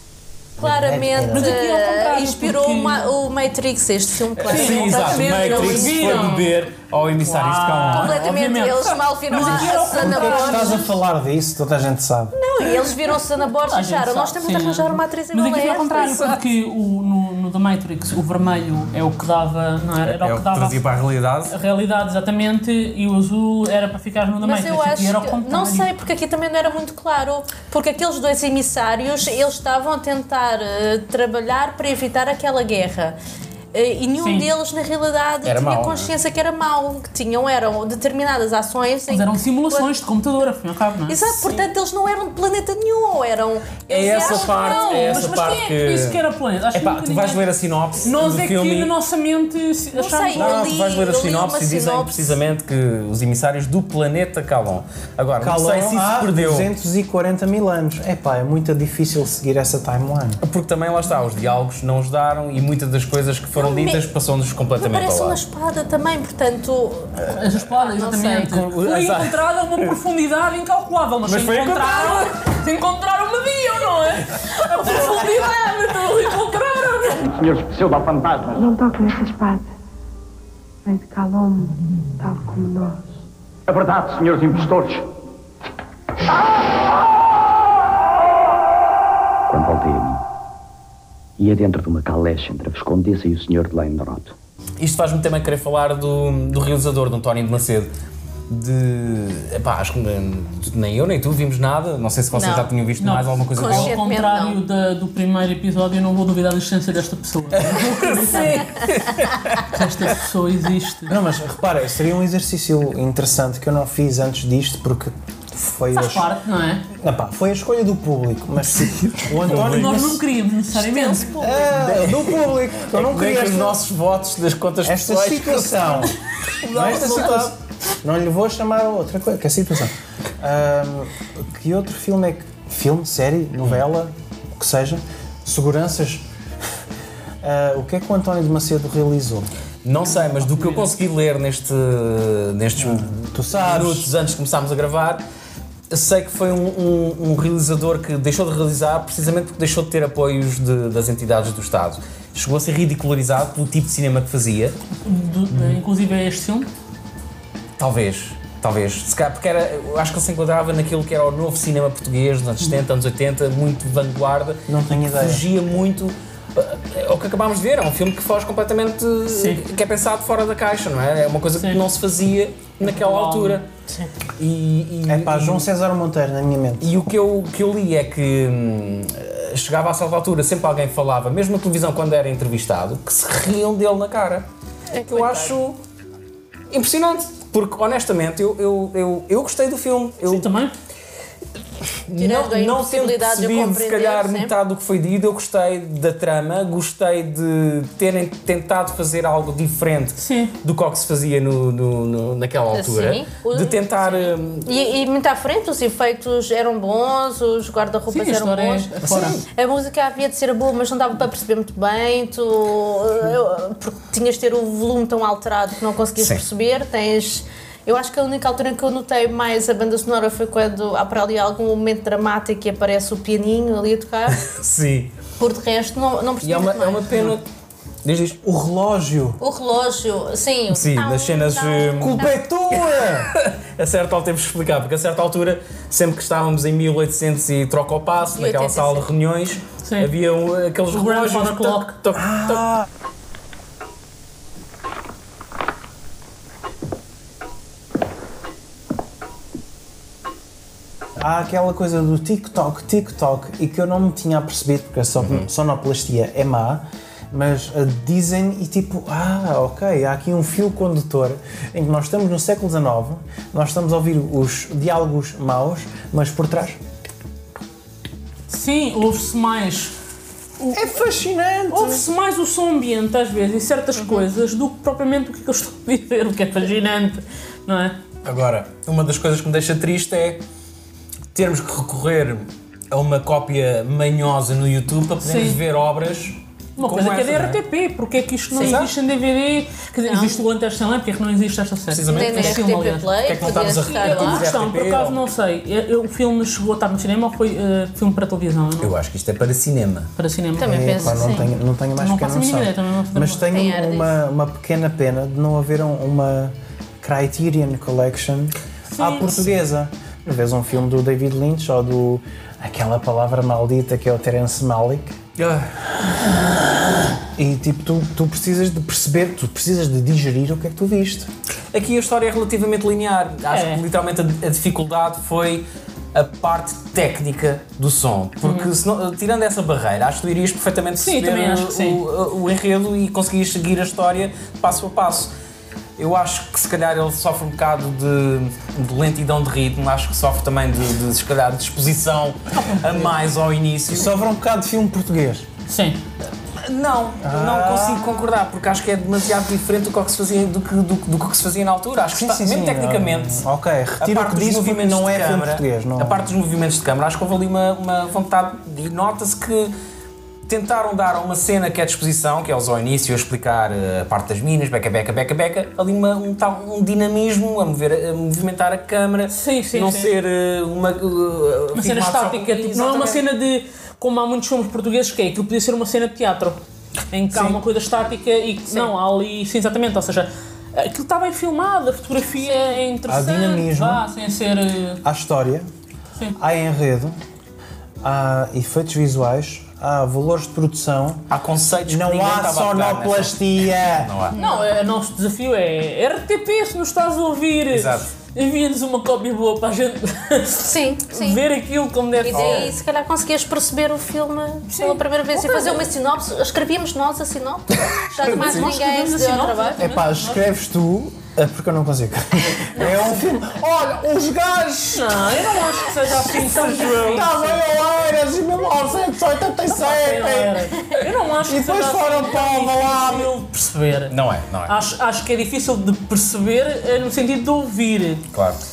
Claramente Mas aqui é ao contrário, Eh, inspirou porque- o Ma- o Matrix, este filme. Claramente. Sim, exato. completamente, Matrix eles foi viram. beber ao emissário de Calma. Completamente, Obviamente. eles mal viram Mas a, aqui era a o Susana Porquê é que estás Borges. a falar disso? Toda a gente sabe. Não, e eles viram a Susana Borges e A gente acharam, nós sabe, temos de sim. arranjar uma atriz é Mas aqui foi ao contrário, igual a esta. porque o- no, no The Matrix o vermelho é o que dava, não era, era É o o que que dava trazia para a realidade. a realidade exatamente e o azul era para ficar no The Mas eu Matrix. acho e era ao que, contrário. não sei, porque aqui também não era muito claro, porque aqueles dois emissários, eles estavam a tentar eh, trabalhar para evitar aquela guerra. Eh, Eh, E nenhum Sim. deles, na realidade, Era tinha é? mau, consciência que era mau. Que tinham, eram determinadas ações. Mas eram simulações de computador, afinal e ao cabo, não é? Exato, portanto, eles não eram de planeta nenhum, ou eram. É eles essa eram- parte, não, é essa mas- mas parte quem é que... isso que era planeta. Acho que Epá, nunca tu vais ninguém- ler a sinopse Nós do é filme... que na nossa mente Não achamos sei, Não, não, Tá, tu vais ler a Eu li uma sinopse e dizem sinopse. precisamente que os emissários do planeta Calon. Agora, Calão não sei se isso há perdeu. 240 mil anos. É pá, é muito difícil seguir essa timeline. Porque também lá está, os diálogos não ajudaram e muitas das coisas que foram Não, me- ditas passam-nos Mas completamente ao parece uma lado. espada também, portanto. As espadas, não exatamente. sei. Foi Exato. encontrada uma profundidade incalculável, mas, Mas se foi encontraram. Se encontraram uma dia, não é? A profundidade, então encontraram. Senhores pseudo-fantasmas. Não toque nessa espada. Vem de calome, tal como nós. É verdade, senhores impostores. Quando voltei a mim, ia dentro de uma caleche entre a Viscondessa e o Sr. de Leinrod. Isto faz-me também querer falar do, do realizador, do António de Macedo. De. Epá, acho que hum, nem eu nem tu vimos nada. Não sei se vocês Não. já tinham visto Não. mais alguma coisa Ao dele. contrário da- do primeiro episódio, eu não vou duvidar da existência desta pessoa. Sim. Esta pessoa existe. Não, mas repara, seria um exercício interessante que eu não fiz antes disto porque foi Faz as- parte, não é? Epá, foi a escolha do público, mas tipo, o António. Nós não queríamos necessariamente. É, do público. Eu não queria os esta- nossos votos das contas Esta pessoais. situação. Não, é esta situação. Não lhe vou chamar a outra coisa, que é a situação. Ahm, que outro filme é que. Filme, série, novela, o que seja, seguranças. Ah, o que é que o António de Macedo realizou? Não sei, mas do que eu consegui ler neste, nestes minutos antes de começarmos a gravar, sei que foi um, um- um realizador que deixou de realizar precisamente porque deixou de ter apoios de- das entidades do Estado. Chegou a ser ridicularizado pelo tipo de cinema que fazia. Do- Inclusive é este filme. Talvez, talvez. Se calhar, porque era, eu acho que ele se enquadrava naquilo que era o novo cinema português dos anos 70, anos 80, muito de vanguarda. Não tenho que ideia. Fugia muito. eh, Ao que acabámos de ver, é um filme que foge completamente. eh, que é pensado fora da caixa, não é? É uma coisa que não se fazia É naquela altura. Sim. E, é pá, João César Monteiro, na minha mente. E o que eu, que eu li é que hum, chegava a certa altura, sempre alguém falava, mesmo na televisão quando era entrevistado, que se riam dele na cara. É que eu acho impressionante, porque honestamente eu, eu, eu, eu gostei do filme. Eu Sim, também. Não, Tirando a não tendo impossibilidade de eu percebido, se compreender, calhar, sim. metade do que foi dito, eu gostei da trama, gostei de terem tentado fazer algo diferente do que o que se fazia no, no- no- naquela altura. Ah, Sim. O- De tentar. hum, E, e muito à frente, os efeitos eram bons, os guarda-roupas Sim, a eram história bons. é fora. Sim. A música havia de ser boa, mas não dava para perceber muito bem. Tu, eh, eu- porque tinhas de ter o volume tão alterado que não conseguias Sim. perceber. Tens. Eu acho que a única altura em que eu notei mais a banda sonora foi quando há para ali algum momento dramático e aparece o pianinho ali a tocar. Sim. Por de resto, não, não percebi. E é uma, muito é mais. uma pena. Diz isto. O relógio. O relógio, sim. um Sim, Tau, nas cenas. tau, hum, tau. a certa altura temos que explicar, porque a certa altura, sempre que estávamos em 1800 e troca ao passo, naquela 1800, sala de reuniões, havia um- aqueles O grandfather relógios. toc, clock. toc, toc. Ah, Há aquela coisa do TikTok, TikTok, e que eu não me tinha apercebido porque a son- sonoplastia é má, mas ah, dizem e tipo, ah, ok, há aqui um fio condutor em que nós estamos no século XIX, nós estamos a ouvir os diálogos maus, mas por trás. Sim, ouve-se mais. É fascinante! Ouve-se mais o som ambiente, às vezes, em certas coisas, do que propriamente o que é que eu estou a dizer, o que é fascinante, não é? Agora, uma das coisas que me deixa triste é termos que recorrer a uma cópia manhosa no YouTube para podermos Sim. ver obras. Uma como coisa que é essa, não DRTP, porque é que isto não Sim. existe em DVD? Quer dizer, existe o Hunter Stanley, porque é que não existe esta série? Precisamente Nem Este na filme, RTP aliás. Play, Porque é que não podias estamos a- estar É uma lá. questão, por RTP, acaso ou- não sei. Eu- eu- O filme chegou a estar no cinema ou foi eh, filme para televisão? Eu, Eu acho que isto é para cinema. Para cinema. É, pá, não, tenho, não tenho mais Não pequena faço a mínima noção. ideia, também não faço a Mas mínima ideia. Tem ar tenho uma, uma pequena pena de não haver um- uma Criterion Collection à Sim. portuguesa. Vês um filme do David Lynch ou do. aquela palavra maldita que é o Terence Malick. Ah. E tipo, tu, tu precisas de perceber, tu precisas de digerir o que é que tu viste. Aqui a história é relativamente linear. Acho É. que literalmente a, a dificuldade foi a parte técnica do som. Porque, Uhum. senão- tirando essa barreira, acho que tu irias perfeitamente Sim, perceber também acho que sim. O, o enredo e conseguirias seguir a história passo a passo. Eu acho que se calhar ele sofre um bocado de, de lentidão de ritmo, acho que sofre também de, de se calhar, de exposição a mais ao início. Sofre um bocado de filme português. Sim. Não, Ah. não consigo concordar, porque acho que é demasiado diferente do que, o que se fazia, do que, do, que- do que se fazia na altura. Acho que está, mesmo tecnicamente. ah, Ok, a retiro o parte que dos disse porque movimentos não é de filme câmara, português. Não. a parte dos movimentos de câmara, acho que houve ali uma, uma vontade e nota-se que tentaram dar a uma cena que é de exposição, que é eles ao início a explicar eh, a parte das minas, beca, beca, beca, beca, ali uma- um, tal- um dinamismo a, mover, a movimentar a câmara, sim, não sim. ser eh, uma, eh, Uma cena filmado só- estática, tipo, não é uma Exatamente. cena de. Como há muitos filmes portugueses, que é aquilo podia ser uma cena de teatro, em que há uma coisa estática e que não, há ali. Sim, exatamente, ou seja, aquilo está bem filmado, a fotografia é interessante. dinamismo. Vá, sem ser. eh, Há história, Sim. há enredo, há efeitos visuais, há valores de produção. Há conceitos Não ninguém tá há estava a pegar sonoplastia. Não há. Não, é, o nosso desafio é RTP, se nos estás a ouvir, Exato. envia-nos uma cópia boa para a gente sim, Uhum. sim. ver aquilo como deve E ser. daí, é se calhar, conseguias perceber o filme pela primeira vez e Ok. fazer Oh. uma sinopse. Escrevíamos nós a sinopse. Já mais Sim. ninguém Nós se escrevemos deu a ao sinopse, trabalho. É pá, escreves tu, é porque eu não consigo. É um filme. Olha, os gajos! Não, eu não acho que seja assim é tão difícil. Estavam Oeiras em Eu não acho que 1987! É, E depois seja foram assim para tão Alvalade. difícil perceber. Não é, não é. Acho, acho que é difícil de perceber eh, no sentido de ouvir. Claro.